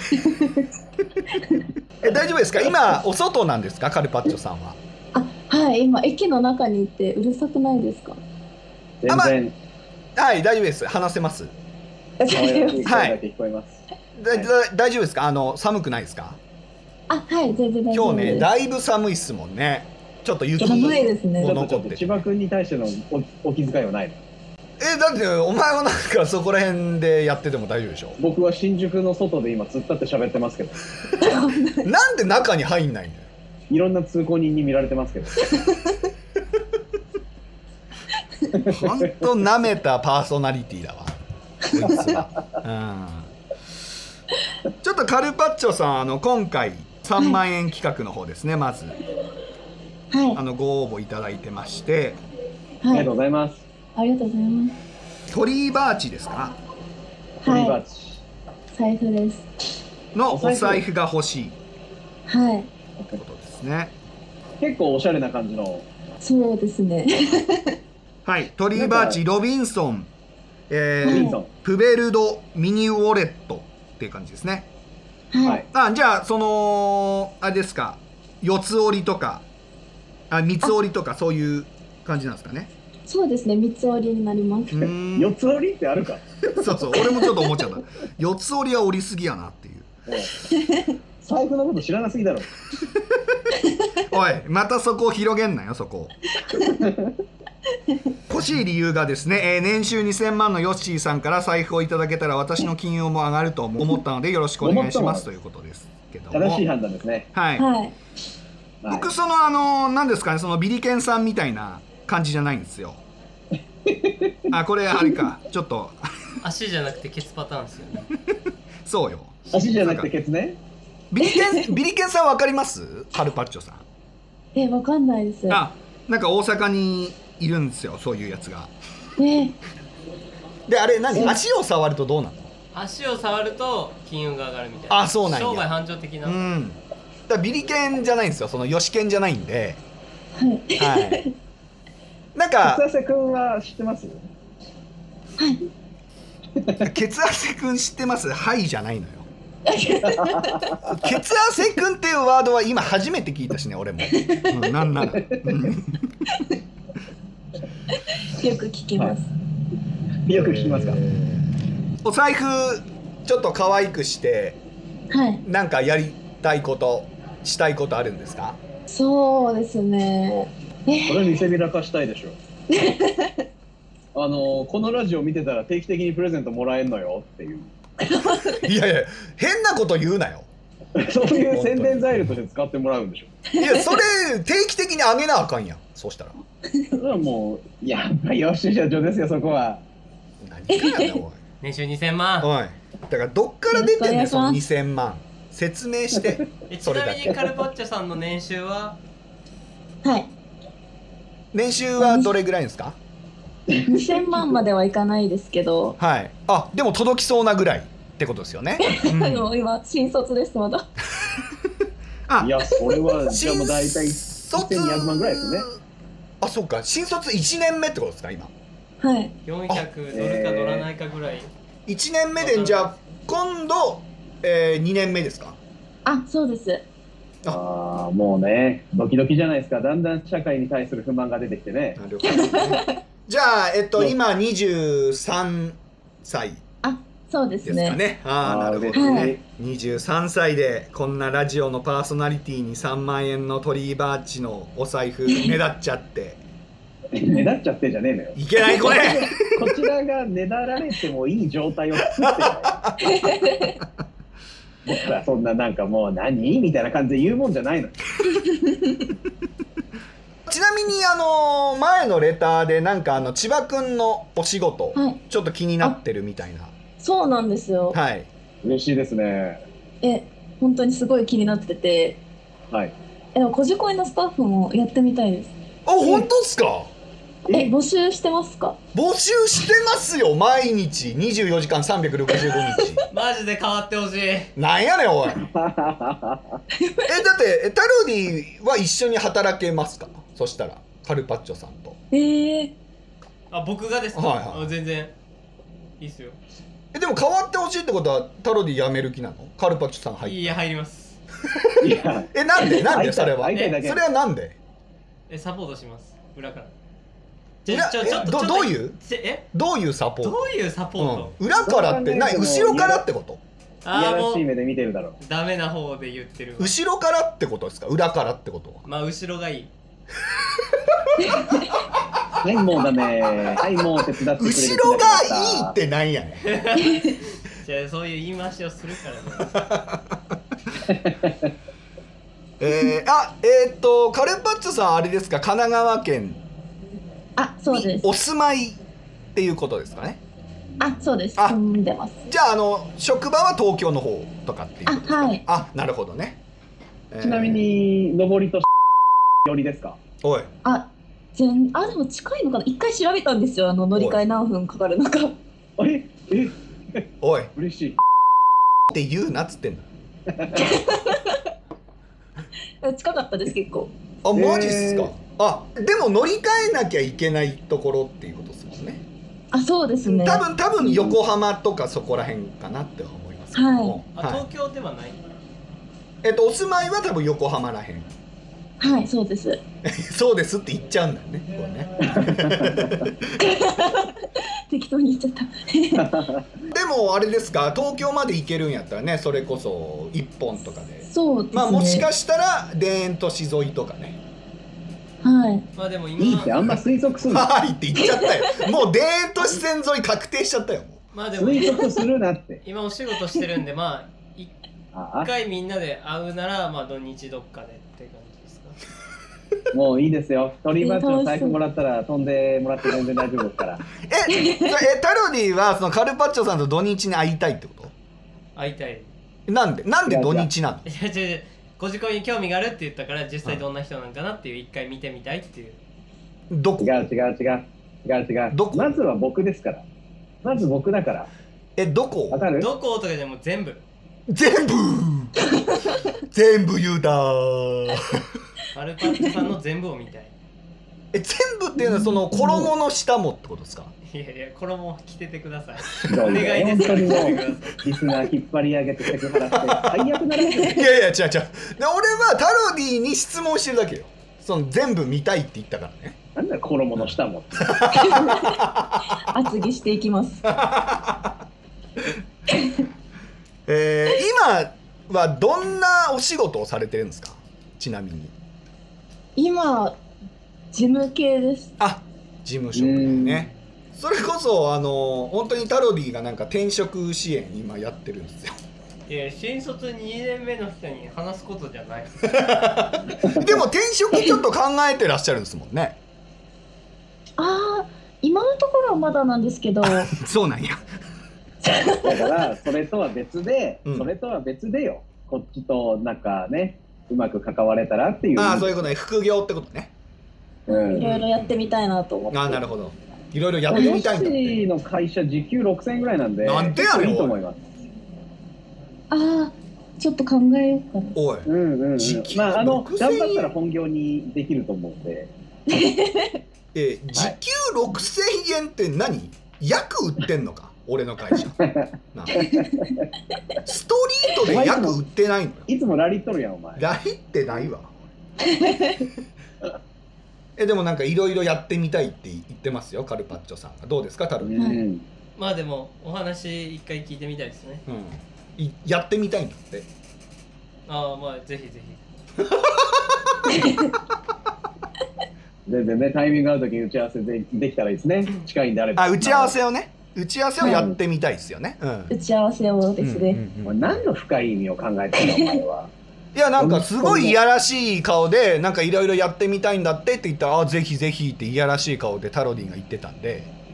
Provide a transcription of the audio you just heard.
え大丈夫ですか今お外なんですかカルパッチョさんはあ、はい、今駅の中にいてうるさくないですか。全然。はい大丈夫です話せます声 あ、だけ聞こえます。だだ大丈夫ですかあの寒くないですかはい、全然大丈今夫日ねです。だいぶ寒いっすもんねちょっと雪寒いですちね。ょっとちょっと千葉くんに対してのおお気遣いはないの。えだってお前はなんかそこら辺でやってても大丈夫でし ょ僕は新宿の外で今突っ立って喋ってますけど、なんで中に入んないのよいろんな通行人に見られてますけど。ほんと舐めたパーソナリティだわ。こいつは。うん。ちょっとカルパッチョさん、あの今回3万円企画の方ですね、まずはいあ、のご応募いただいてまして、ありはがとうい、ございます。ありがとうございま鳥居バーチですかす。トリバはーチ。い、財布です。のおお財布財布が欲しいはい、ということですね。結構おしゃれな感じの。そうですね。 はい、鳥居バーチ、ロビンソン、えロビーンソプベルドミニウォレットっていう感じですね。ン。ははいい、。あじゃあそのあれですか四つ折りとかあ三つ折りとかそういう感じなんですかねそうですね。三つ折りになりますう。ーん四つ折りってあるか。そうそう俺もちょっと思っちゃった四つ折りは折りすぎやなっていうおい 財布のこと知らなすぎだろ。おいまたそこを広げんなよそこを欲しい理由がですね、えー年収2000万のヨッシーさんから財布をいただけたら私の金融も上がると思ったのでよろしくお願いしますということですけども正しい判断ですね。はい、はい、はい僕そのあの何ですかねそのビリケンさんみたいな感じじゃないんです よあこれあれかちょっと足じゃなくてケツパターンですよね。そうよ足じゃなくてケツね。ビリケンビリケンさんわかりますカルパッチョさんえ、わかんないです。あなんか大阪にいるんですよそういうやつがね、であれ何足を触るとどうなの足を触ると金運が上がるみたいな。あそうなんや商売繁盛的な。うんだからビリケンじゃないんですよそのヨシケンじゃないんではい、はいなんつかやせくんは知ってますケツ汗くん知ってますはいじゃないのよ ケツ汗くんっていうワードは今初めて聞いたしね俺も、うんなんなら、うんよく聞きます。よく聞きますか。お財布ちょっと可愛くしてはい、なんかやりたいことしたいことあるんですかそうですね。それ見せびらかしたい でしょ。あのこのラジオ見てたら定期的にプレゼントもらえんのよっていう いやいや変なこと言うなよそういう宣伝材料として使ってもらうんでしょいやそれ定期的にあげなあかんやんそうしたらそれはもうやっぱよし社長ですよそこは何言ってんだよおい年収2000万。おいだからどっから出てんおね願んいしそのます2000万説明して えちそれなだみけにカルパッチョさんの年収ははい年収はどれぐらいですか2000万まではいかないですけど、はいあでも届きそうなぐらいってことですよ ね、うあん、の今新卒ですまだあいや、それは、じゃあもう大体新卒1200万ぐらいですね。あそうか新卒1年目ってことですか今はい400乗るか乗らないかぐらい、 1年目でじゃあ今度、え2年目ですかあそうですああ、もうね、ドキドキじゃないですか。だんだん社会に対する不満が出てきてね。なるほど、ね、じゃあえっ と今23歳あそうですですかねね。ああ、なあーるほどはねい。二十三歳でこんなラジオのパーソナリティに三万円のトリーバーチのお財布目立っちゃって。 ねだっちゃってじゃねえのよ。いけないこれ。こちらがねだられてもいい状態を作ってない。僕はそんななんかもう何みたいな感じで言うもんじゃないの。ちなみにあの前のレターでなんかあの千葉くんのお仕事はいちょっと気になってるみたいな。そうなんですよはい。嬉しいですね。え本当にすごい気になっててはい。えでもこじこいのスタッフもやってみたいですあ本当っすか。え募集してますか募集してますよ毎日24時間365日 マジで変わってほしいなんやねんおいえだってえタロディは一緒に働けますかそしたらカルパッチョさんとええあ僕がですか、はいはいあ全然いいっすよ、えでも変わってほしいってことはタロディ辞める気なのカルパッチョさん入い、っいや入りますいや、えなんでなんでそれは会いたいだけそれはなんでえサポートします裏からいやえどどういうちょえどういうサポーどトういうサポート、うん、裏からってないそれ後はねろからってこといやああらもしいう目で見てるだろ。ダメな方で言ってるわ後ろからってことですか裏からってことはまあ後ろがいいうはい、もうダメ。はい、もう手伝ってくれる後ろがいいってなんやねんじゃあそういう言い回しをす るからねえー、あえーっとカルパッチョさんあれですか神奈川県あそうにですお住まいっていうことですかねあそうですあ住んでますじゃああの職場は東京の方とかっていうことですか、ね、あはいあなるほどね、えーちなみに、上りと寄りですかおいあ全あでも近いのかな一回調べたんですよあの乗り換え何分かかるのか あれえ、おいっ嬉しい。て言うなっつってんの近かったです結構あマジっすか、えーあでも乗り換えなきゃいけないところっていうことですもんねあそうですね多分多分横浜とかそこら辺かなっては思いますけども、あ、はい東京ではないえっとお住まいは多分横浜ら辺はいそうです そうですって言っちゃうんだよねこれね適当に言っちゃったでもあれですか東京まで行けるんやったらねそれこそ一本とかでそうですねまあもしかしたら田園都市沿いとかね はいまあでもいい今ってあんま推測「するな。はい」って言っちゃったよもう田園都市線沿い確定しちゃったよもまあでも推測するなって。今お仕事してるんでまあ一あ回みんなで会うならまあ土日どっかでって感じですかあ、もういいですよ。トリーバッチの財布もらったら飛んでもらって全然大丈夫ですから。うえそれえタロディはそのカルパッチョさんと土日に会いたいってこ会いたいとなんでなんで土日なのいや違う違うご自己に興味があるって言ったから実際どんな人なんかなっていう一回見てみたいっていうど違こう違う違う。違う違う。どこまずは僕ですから。まず僕だから。えどわこかるどことかでも全部全部全部言うだアルパッチョさんの全部を見たいえ全部っていうのはその衣の下もってことですかいやいや衣を着ててくださいひどおい願いねで本す当からにもう着てくださいリスナー引っ張り上げてセクハラして最悪なレベルいやいや違う違うで俺はタロディに質問してるだけよその全部見たいって言ったからねなんだよ衣の下もって厚着していきますえー、今はどんなお仕事をされてるんですかちなみに今事務系ですあ事務職ねそれこそあの本当にタロディがなんか転職支援今やってるんですよ いや新卒2年目の人に話すことじゃないでも転職ちょっと考えてらっしゃるんですもんねあー今のところはまだなんですけどそうなんやだからそれとは別で、うんそれとは別でよこっちとなんかねうまく関われたらっていうああそういうことね副業ってことねうんいろいろやってみたいなと思って。ああなるほどいろいろやヨってみたいんだっッシてーの会社時給6000円ぐらいなんでなんでやねんいいと思いますああ、ちょっと考えようかな。おいうんうんうん時給まああの6000頑張ったら本業にできると思うんでえー時給6000円って何役売ってんのか俺の 会社なあストリートで役売ってないのよいつもラリっとるやんお前ライってない わえでもなんかいろいろやってみたいって言ってますよカルパッチョさんがどうですかタうル、うんんまあでもお話一回聞いてみたいですねいやってみたいんだってああまあぜひぜ全然ねタイミング合う時に打ち合わせでできたらいいですね近いんであればあ打ち合わせをね打ち合わせをやってみたいですよね、うん打ち合わせをですうんね。うんおう前ん何の深い意味を考えてるのお前 はいやなんかすごいいやらしい顔でなんかいろいろやってみたいんだってって言ったら「あぜひぜひ」っていやらしい顔でタロディンが言ってたんで